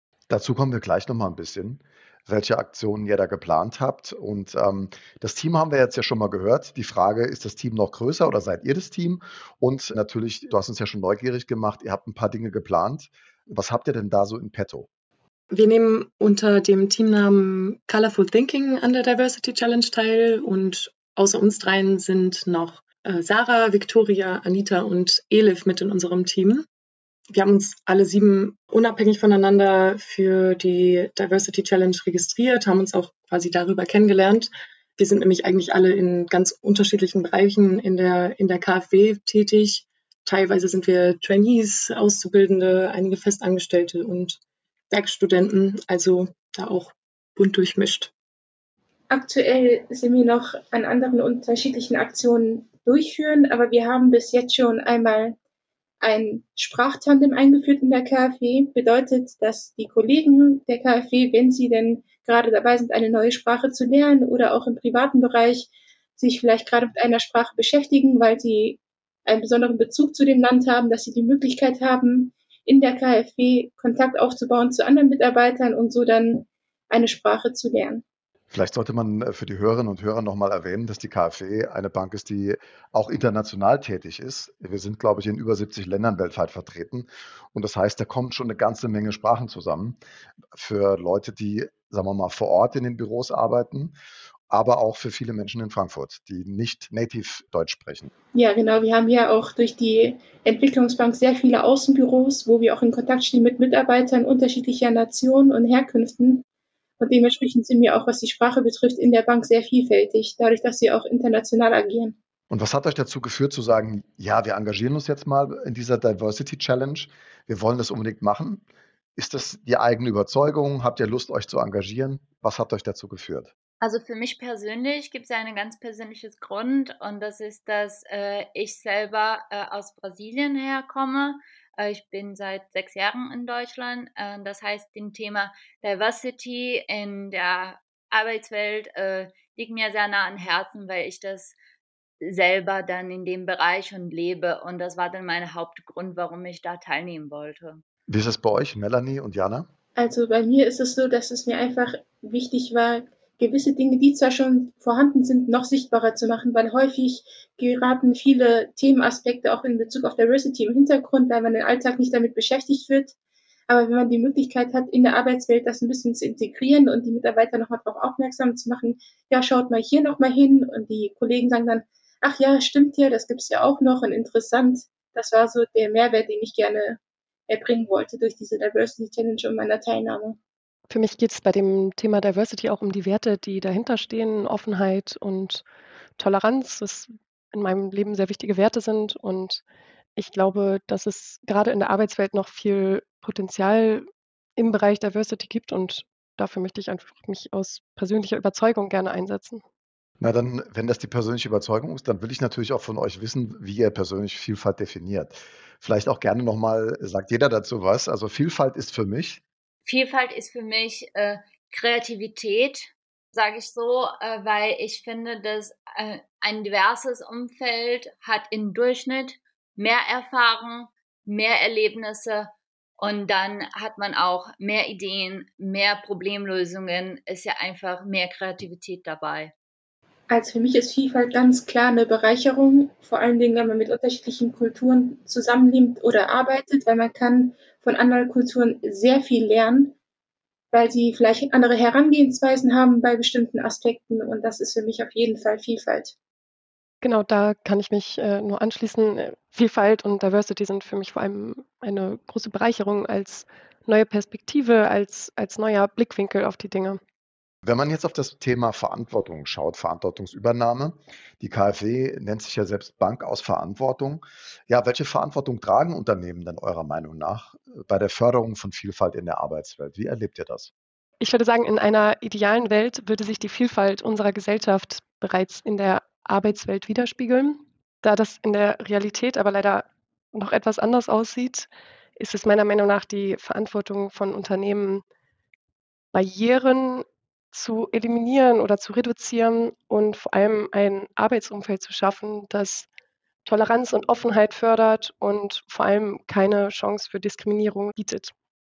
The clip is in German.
Dazu kommen wir gleich noch mal ein bisschen welche Aktionen ihr da geplant habt. Und ähm, das Team haben wir jetzt ja schon mal gehört. Die Frage, ist das Team noch größer oder seid ihr das Team? Und natürlich, du hast uns ja schon neugierig gemacht, ihr habt ein paar Dinge geplant. Was habt ihr denn da so in petto? Wir nehmen unter dem Teamnamen Colorful Thinking an der Diversity Challenge teil und außer uns dreien sind noch äh, Sarah, Victoria, Anita und Elif mit in unserem Team. Wir haben uns alle sieben unabhängig voneinander für die Diversity Challenge registriert, haben uns auch quasi darüber kennengelernt. Wir sind nämlich eigentlich alle in ganz unterschiedlichen Bereichen in der, in der KfW tätig. Teilweise sind wir Trainees, Auszubildende, einige Festangestellte und Werkstudenten, also da auch bunt durchmischt. Aktuell sind wir noch an anderen unterschiedlichen Aktionen durchführen, aber wir haben bis jetzt schon einmal ein Sprachtandem eingeführt in der KfW. Bedeutet, dass die Kollegen der KfW, wenn sie denn gerade dabei sind, eine neue Sprache zu lernen oder auch im privaten Bereich sich vielleicht gerade mit einer Sprache beschäftigen, weil sie einen besonderen Bezug zu dem Land haben, dass sie die Möglichkeit haben, in der KfW Kontakt aufzubauen zu anderen Mitarbeitern und so dann eine Sprache zu lernen. Vielleicht sollte man äh, für die Hörerinnen und Hörer nochmal erwähnen, dass die KfW eine Bank ist, die auch international tätig ist. Wir sind, glaube ich, in über 70 Ländern weltweit vertreten. Und das heißt, da kommt schon eine ganze Menge Sprachen zusammen für Leute, die, sagen wir mal, vor Ort in den Büros arbeiten aber auch für viele Menschen in Frankfurt, die nicht native Deutsch sprechen. Ja, genau. Wir haben ja auch durch die Entwicklungsbank sehr viele Außenbüros, wo wir auch in Kontakt stehen mit Mitarbeitern unterschiedlicher Nationen und Herkünften. Und dementsprechend sind wir auch, was die Sprache betrifft, in der Bank sehr vielfältig, dadurch, dass sie auch international agieren. Und was hat euch dazu geführt zu sagen, ja, wir engagieren uns jetzt mal in dieser Diversity Challenge, wir wollen das unbedingt machen? Ist das die eigene Überzeugung? Habt ihr Lust, euch zu engagieren? Was hat euch dazu geführt? Also für mich persönlich gibt es ja ein ganz persönliches Grund und das ist, dass äh, ich selber äh, aus Brasilien herkomme. Äh, ich bin seit sechs Jahren in Deutschland. Äh, das heißt, dem Thema Diversity in der Arbeitswelt äh, liegt mir sehr nah am Herzen, weil ich das selber dann in dem Bereich und lebe. Und das war dann mein Hauptgrund, warum ich da teilnehmen wollte. Wie ist es bei euch, Melanie und Jana? Also bei mir ist es so, dass es mir einfach wichtig war, gewisse Dinge, die zwar schon vorhanden sind, noch sichtbarer zu machen, weil häufig geraten viele Themenaspekte auch in Bezug auf Diversity im Hintergrund, weil man im Alltag nicht damit beschäftigt wird. Aber wenn man die Möglichkeit hat, in der Arbeitswelt das ein bisschen zu integrieren und die Mitarbeiter nochmal darauf aufmerksam zu machen, ja, schaut mal hier nochmal hin und die Kollegen sagen dann, ach ja, stimmt ja, das gibt's ja auch noch und interessant. Das war so der Mehrwert, den ich gerne erbringen wollte durch diese Diversity Challenge und meiner Teilnahme. Für mich geht es bei dem Thema Diversity auch um die Werte, die dahinter stehen, Offenheit und Toleranz, was in meinem Leben sehr wichtige Werte sind. Und ich glaube, dass es gerade in der Arbeitswelt noch viel Potenzial im Bereich Diversity gibt und dafür möchte ich einfach mich aus persönlicher Überzeugung gerne einsetzen. Na dann, wenn das die persönliche Überzeugung ist, dann will ich natürlich auch von euch wissen, wie ihr persönlich Vielfalt definiert. Vielleicht auch gerne nochmal, sagt jeder dazu was. Also Vielfalt ist für mich Vielfalt ist für mich äh, Kreativität, sage ich so, äh, weil ich finde, dass äh, ein diverses Umfeld hat im Durchschnitt mehr Erfahrung, mehr Erlebnisse und dann hat man auch mehr Ideen, mehr Problemlösungen, ist ja einfach mehr Kreativität dabei. Also für mich ist Vielfalt ganz klar eine Bereicherung, vor allen Dingen, wenn man mit unterschiedlichen Kulturen zusammenlebt oder arbeitet, weil man kann von anderen Kulturen sehr viel lernen, weil sie vielleicht andere Herangehensweisen haben bei bestimmten Aspekten und das ist für mich auf jeden Fall Vielfalt. Genau, da kann ich mich äh, nur anschließen. Vielfalt und Diversity sind für mich vor allem eine große Bereicherung als neue Perspektive, als, als neuer Blickwinkel auf die Dinge. Wenn man jetzt auf das Thema Verantwortung schaut, Verantwortungsübernahme, die KfW nennt sich ja selbst Bank aus Verantwortung. Ja, welche Verantwortung tragen Unternehmen denn eurer Meinung nach bei der Förderung von Vielfalt in der Arbeitswelt? Wie erlebt ihr das? Ich würde sagen, in einer idealen Welt würde sich die Vielfalt unserer Gesellschaft bereits in der Arbeitswelt widerspiegeln. Da das in der Realität aber leider noch etwas anders aussieht, ist es meiner Meinung nach die Verantwortung von Unternehmen, Barrieren zu eliminieren oder zu reduzieren und vor allem ein Arbeitsumfeld zu schaffen, das Toleranz und Offenheit fördert und vor allem keine Chance für Diskriminierung bietet.